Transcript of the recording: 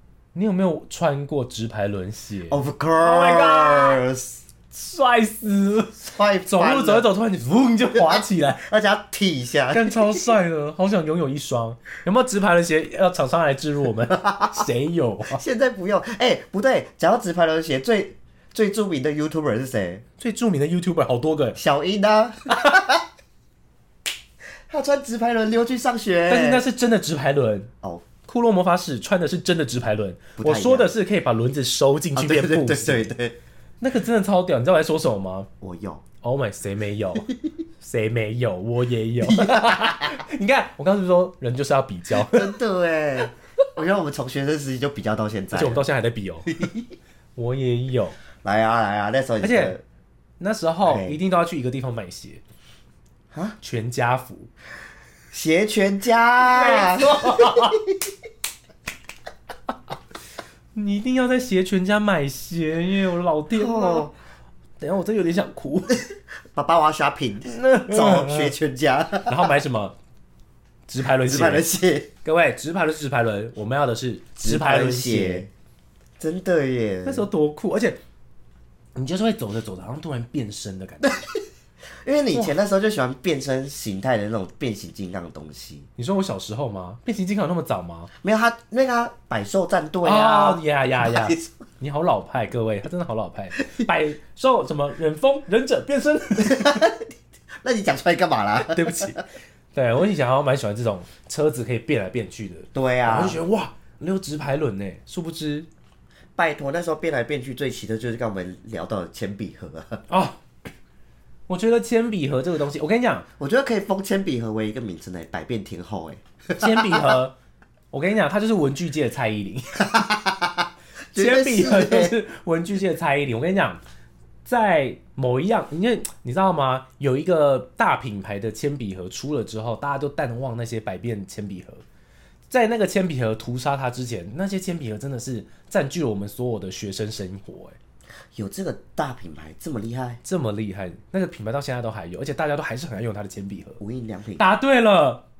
你有没有穿过直排轮鞋？ ，Of my course，哦帅、死！帅、走路走一，走，突然你嗡就滑起 来，而且要踢一下。干超帅的，好想拥有一双。有没有直排轮鞋？要厂商来置入我 们？谁有啊？现在不用，哎、不对，讲到直排轮鞋，最最著名的 YouTuber 是谁？最著名的 YouTuber 好多个，小英 啊，他穿直排轮溜去上学。但是那是真的直排轮。哦，库洛魔法使穿的是真的直排轮，不太一我样说的是可以把轮子收进啊去对变对步对行对对，那个真的超屌，你知道我在说什么吗我有， ？Oh my，谁没有？谁没有？我也 有。你看，我刚刚是说人就是要比 较，真的哎，我觉得我们从学生时期就比较到现在而且我。们到现在还在 比哦。我也有，来啊来啊，那时候而且那时候哎一定都要去一个地方买鞋啊，全家福。鞋全家，你一定要在鞋全家买鞋耶！我老天哦哦，等一下我真有点想哭。爸爸我要 shopping，走鞋全家， 然后买什么？直排轮鞋。直排轮鞋，各位，直排轮是直排轮，我们要的是直排轮鞋。，真的耶那！时候多酷，而且你就是会走着走着，好像突然变身的感觉。因为你以前那时候就喜欢变身形态的那种变形金刚的东西，你说我小时候吗？变形金刚有那么早吗？没有他那个啊百兽战队啊 哦，呀呀呀百！兽你好老派，各位，他真的好老派。百兽什么忍风忍者变身？ 那你讲出来干嘛啦？对不起，对我以前好像蛮喜欢这种车子可以变来变去的，对我啊就，觉得哇，溜直排轮呢。殊不知拜托，那时候变来变去最奇的就是刚我们聊到的铅笔盒啊，哦，我觉得铅笔盒这个东西，我跟你讲，我觉得可以封铅笔盒为一个名称来百变天后哎， 铅笔盒，我跟你讲，它就是文具界的蔡依林。 绝对铅是笔盒就是文具界的蔡依林。我跟你讲，在某一样，因为你知道吗？有一个大品牌的铅笔盒出了之后，大家都淡忘那些百变铅笔盒。在那个铅笔盒屠杀它之前，那些铅笔盒真的是占据了我们所有的学生生活、哎，有这个大品牌这么厉害，这么厉害，那个品牌到现在都还有，而且大家都还是很爱用它的铅笔盒。无印良品答对了。